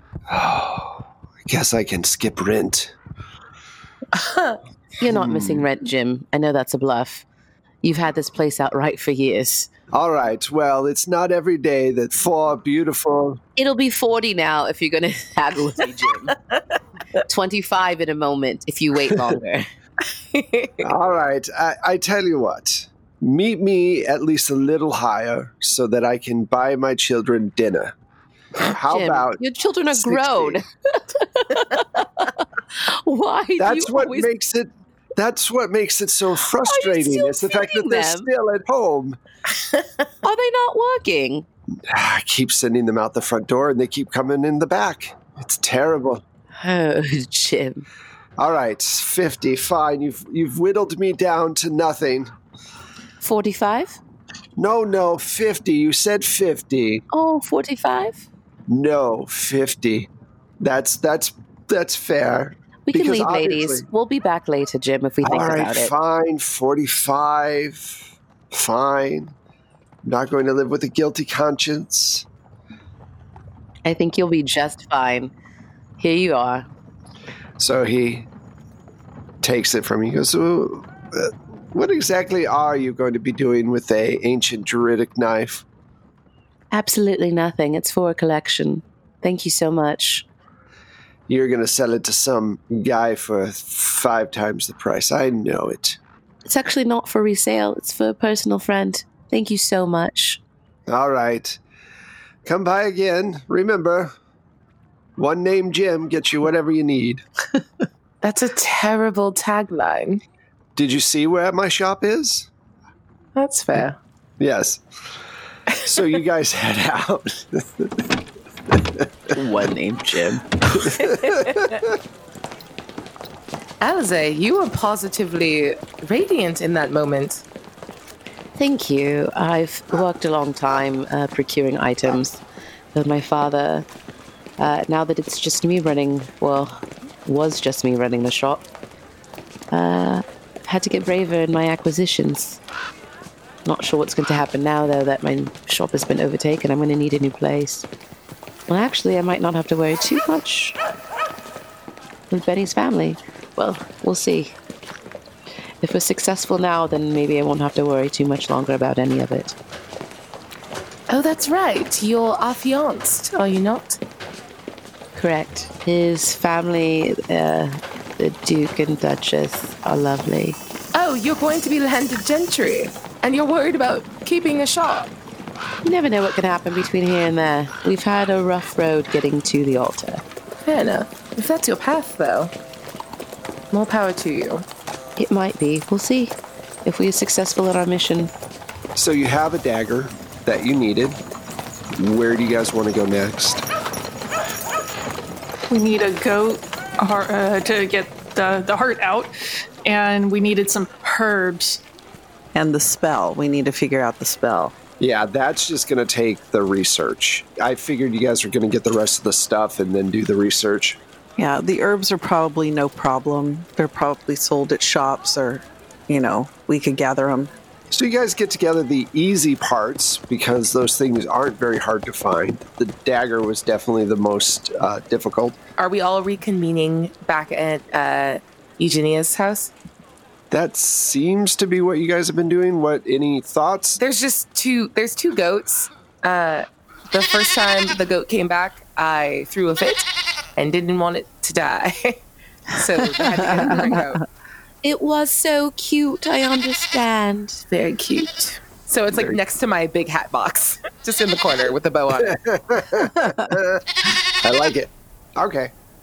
Oh, I guess I can skip rent. You're not Hmm. missing rent, Jim. I know that's a bluff. You've had this place outright for years. All right. Well, it's not every day that four beautiful. It'll be 40 now if you're going to with me, Jim. 25 in a moment if you wait longer. All right. I, I tell you what. Meet me at least a little higher so that I can buy my children dinner. How Jim, about your children are 60? grown? Why? do That's you what always- makes it. That's what makes it so frustrating. It's the fact that they're them? still at home. Are they not working? Ah, I keep sending them out the front door, and they keep coming in the back. It's terrible. Oh, Jim. All right, fifty. Fine. You've you've whittled me down to nothing. 45? No, no, fifty. You said fifty. Oh, 45? No, fifty. That's that's that's fair. We can leave, ladies. We'll be back later, Jim, if we think All right, about it. fine. Forty-five. Fine. I'm not going to live with a guilty conscience. I think you'll be just fine. Here you are. So he takes it from you. He goes, "Oh, uh, "What exactly are you going to be doing with a ancient druidic knife?" Absolutely nothing. It's for a collection. Thank you so much. You're going to sell it to some guy for five times the price. I know it. It's actually not for resale, it's for a personal friend. Thank you so much. All right. Come by again. Remember, one name Jim gets you whatever you need. That's a terrible tagline. Did you see where my shop is? That's fair. Yes. So you guys head out. One name, Jim. Alize, you were positively radiant in that moment. Thank you. I've worked a long time uh, procuring items with my father. Uh, now that it's just me running, well, was just me running the shop, uh, had to get braver in my acquisitions. Not sure what's going to happen now, though, that my shop has been overtaken. I'm going to need a new place. Well, actually, I might not have to worry too much with Benny's family. Well, we'll see. If we're successful now, then maybe I won't have to worry too much longer about any of it. Oh, that's right. You're affianced, are you not? Correct. His family, uh, the Duke and Duchess, are lovely. Oh, you're going to be landed gentry, and you're worried about keeping a shop. You never know what can happen between here and there. We've had a rough road getting to the altar. Fair enough. If that's your path, though, more power to you. It might be. We'll see. If we are successful in our mission, so you have a dagger that you needed. Where do you guys want to go next? We need a goat heart, uh, to get the, the heart out, and we needed some herbs. And the spell. We need to figure out the spell. Yeah, that's just going to take the research. I figured you guys were going to get the rest of the stuff and then do the research. Yeah, the herbs are probably no problem. They're probably sold at shops or, you know, we could gather them. So you guys get together the easy parts because those things aren't very hard to find. The dagger was definitely the most uh, difficult. Are we all reconvening back at uh, Eugenia's house? That seems to be what you guys have been doing. What any thoughts? There's just two. There's two goats. Uh, the first time the goat came back, I threw a fit and didn't want it to die. so I had to get a goat. It was so cute. I understand. Very cute. So it's like Very- next to my big hat box, just in the corner with the bow on it. I like it. Okay.